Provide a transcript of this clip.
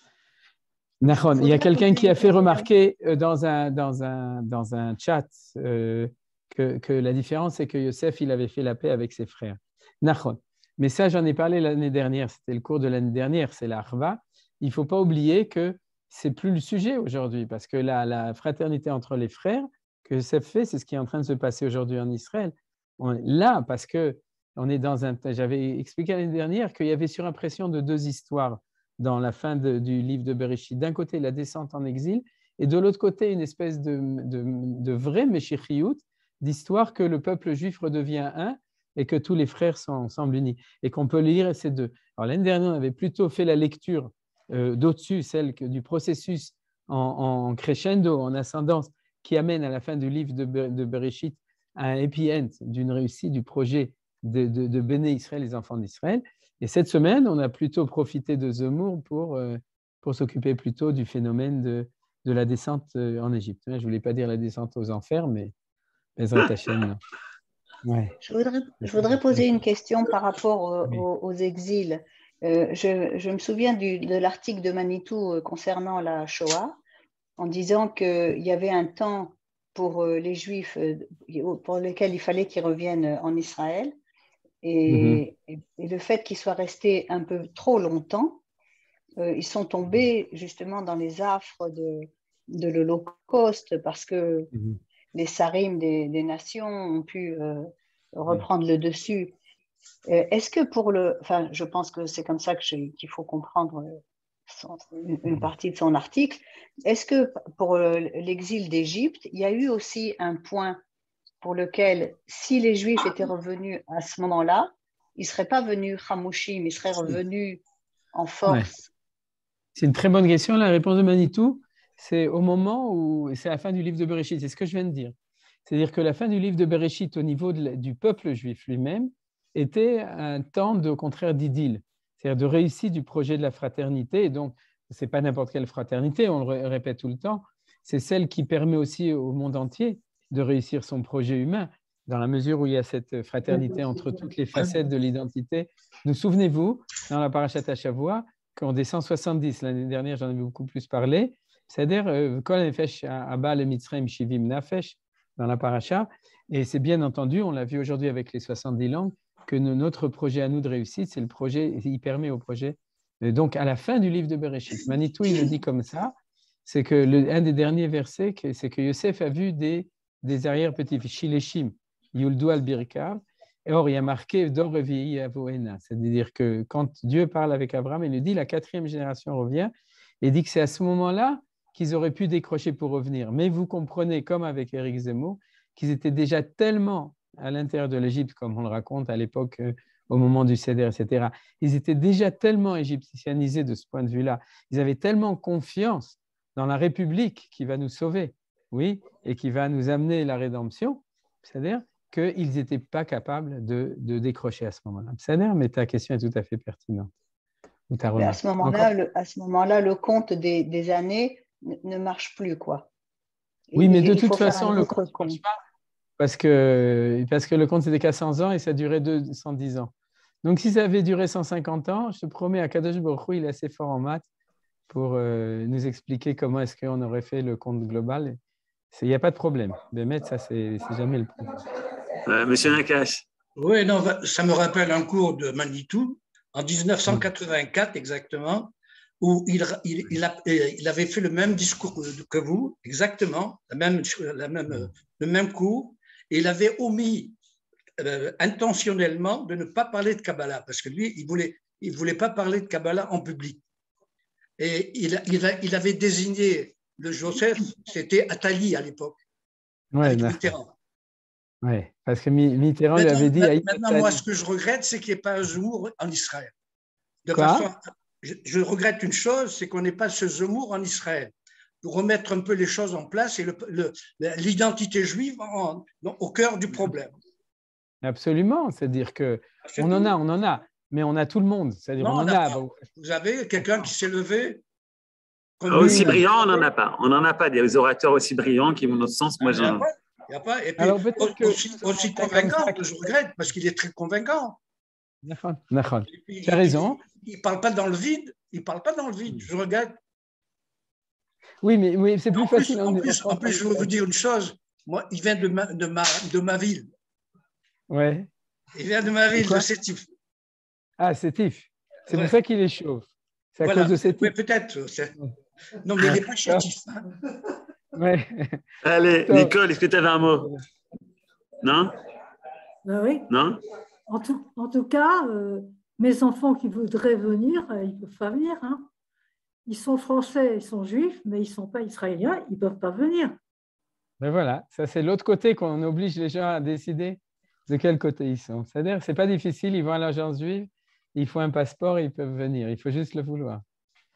Nahon, il y a quelqu'un qui a fait remarquer euh, dans un, dans un, dans un chat euh, que, que la différence, c'est que Yosef, il avait fait la paix avec ses frères. Nahon. Mais ça, j'en ai parlé l'année dernière, c'était le cours de l'année dernière, c'est l'Arva. Il ne faut pas oublier que c'est plus le sujet aujourd'hui, parce que la, fraternité entre les frères que Yosef fait, c'est ce qui est en train de se passer aujourd'hui en Israël. Là, parce que on est dans un. J'avais expliqué l'année dernière qu'il y avait surimpression de deux histoires dans la fin du livre de Bereshit. D'un côté, la descente en exil, et de l'autre côté, une espèce de, de, de vrai Meshichiout, d'histoire que le peuple juif redevient un et que tous les frères sont ensemble unis, et qu'on peut lire ces deux. Alors l'année dernière, on avait plutôt fait la lecture euh, d'au-dessus, celle que, du processus en, crescendo, en ascendance, qui amène à la fin du livre de, de Bereshit un happy end d'une réussite du projet de, de, de Béné Israël, les enfants d'Israël. Et cette semaine, on a plutôt profité de Zemmour pour, euh, pour s'occuper plutôt du phénomène de, de la descente euh, en Égypte. Je ne voulais pas dire la descente aux enfers, mais Ezra Tachem, Ouais. Je, voudrais, je voudrais poser une question par rapport euh, aux, aux, exils. Euh, je, je, me souviens du, de l'article de Manitou concernant la Shoah, en disant qu'il y avait un temps pour euh, les Juifs pour lequel il fallait qu'ils reviennent en Israël. Et, -hmm. et, le fait qu'ils soient restés un peu trop longtemps, ils sont tombés justement dans les affres de, de l'Holocauste parce que -hmm les sarim des, des, nations ont pu euh, reprendre le dessus. Euh, Est-ce que pour le... Enfin, je pense que c'est comme ça qu'il qu faut comprendre son, une partie de son article. Est-ce que pour l'exil d'Égypte, il y a eu aussi un point pour lequel, si les Juifs étaient revenus à ce moment-là, ils ne seraient pas venus Hamouchim, ils seraient revenus en force? Ouais. C'est une très bonne question, la réponse de Manitou c'est au moment où, c'est la fin du livre de Bereshit, c'est ce que je viens de dire. C'est-à-dire que la fin du livre de Bereshit au niveau de, du peuple juif lui-même était un temps de, au contraire d'idylle, c'est-à-dire de réussite du projet de la fraternité. Et donc, ce n'est pas n'importe quelle fraternité, on le répète tout le temps, c'est celle qui permet aussi au monde entier de réussir son projet humain, dans la mesure où il y a cette fraternité entre toutes les facettes de l'identité. Nous souvenez-vous, dans la parachat Shavua, qu'en des 170, l'année dernière, j'en ai beaucoup plus parlé, c'est-à-dire, Kol Nefesh Abba le Mitzrayim Shivim Nafesh dans la paracha. Et c'est bien entendu, on l'a vu aujourd'hui avec les 70 langues, que notre projet à nous de réussite, c'est le projet, il permet au projet. Donc, à la fin du livre de Bereshit, Manitou, il le dit comme ça c'est que le, un des derniers versets, c'est que Yosef a vu des, des arrière-petits-fils, Shileshim, Yuldu al-Birkav, et or, il y a marqué Dor Avoena, c'est-à-dire que quand Dieu parle avec Abraham, il lui dit la quatrième génération revient, et dit que c'est à ce moment-là qu'ils auraient pu décrocher pour revenir. Mais vous comprenez, comme avec Éric Zemmour, qu'ils étaient déjà tellement à l'intérieur de l'Égypte, comme on le raconte à l'époque, euh, au moment du CEDER, etc. Ils étaient déjà tellement égyptianisés de ce point de vue-là. Ils avaient tellement confiance dans la République qui va nous sauver, oui, et qui va nous amener la rédemption, c'est-à-dire qu'ils n'étaient pas capables de, de, décrocher à ce moment-là. C'est-à-dire, mais ta question est tout à fait pertinente. à ce moment-là, le, compte des, des années ne marche plus, quoi. Oui, mais de toute façon, le compte ne marche pas parce que, parce que le compte c'était qu'à 100 ans et ça durait 210 ans. Donc, si ça avait duré 150 ans, je te promets, à Kadosh Baruch il est assez fort en maths pour euh, nous expliquer comment est-ce qu'on aurait fait le compte global. Il n'y a pas de problème. Bémet, ça, c'est jamais le problème. Euh, Monsieur Nakash. Oui, non, ça me rappelle un cours de Manitou en 1984 exactement où il, il, il, a, il, avait fait le même discours que vous, exactement, la même, la même, le même cours, et il avait omis euh, intentionnellement de ne pas parler de Kabbalah, parce que lui, il ne voulait, il voulait pas parler de Kabbalah en public. Et il, il, avait désigné le Joseph, c'était Attali à l'époque, ouais. Oui, parce que Mitterrand lui avait dit... Maintenant, moi, ce que je regrette, c'est qu'il n'y ait pas un jour en Israël. De Quoi? façon je, je, regrette une chose, c'est qu'on n'ait pas ce Zemmour en Israël. Remettre un peu les choses en place et l'identité juive en, au cœur du problème. Absolument, c'est-à-dire que on en a, on en a, mais on a tout le monde. C'est-à-dire on en a. Vous avez quelqu'un qui s'est levé Aussi lui, brillant, on n'en a pas. On n'en a pas des orateurs aussi brillants qui vont dans ce sens. Moi, j'en. Il n'y a pas. Et puis, Alors, aussi, aussi convaincant, je regrette, parce qu'il est très convaincant. Tu as raison. Il ne parle pas dans le vide. Il parle pas dans le vide. Je regrette. Oui, mais, c'est plus En facile. plus, en, plus, en plus, je veux vous dire une chose. Moi, il vient de ma, de ma, de ma ville. Ouais. Il vient de ma ville, de Sétif. Ah, Sétif. C'est Ouais. pour ça qu'il est chauve. C'est à Voilà. cause de Sétif. Oui, peut-être. Non, mais il n'est pas chétif. hein. Ouais. Allez, Nicole, est-ce que tu avais un mot? Non? Ben oui. Non? En tout, en tout cas, euh, mes enfants qui voudraient venir, euh, ils ne peuvent pas venir. hein. Ils sont français, ils sont juifs, mais ils ne sont pas israéliens, ils ne peuvent pas venir. Ben voilà, ça c'est l'autre côté qu'on oblige les gens à décider de quel côté ils sont. C'est-à-dire, c'est pas difficile, ils vont à l'agence juive, il faut un passeport, ils peuvent venir, il faut juste le vouloir.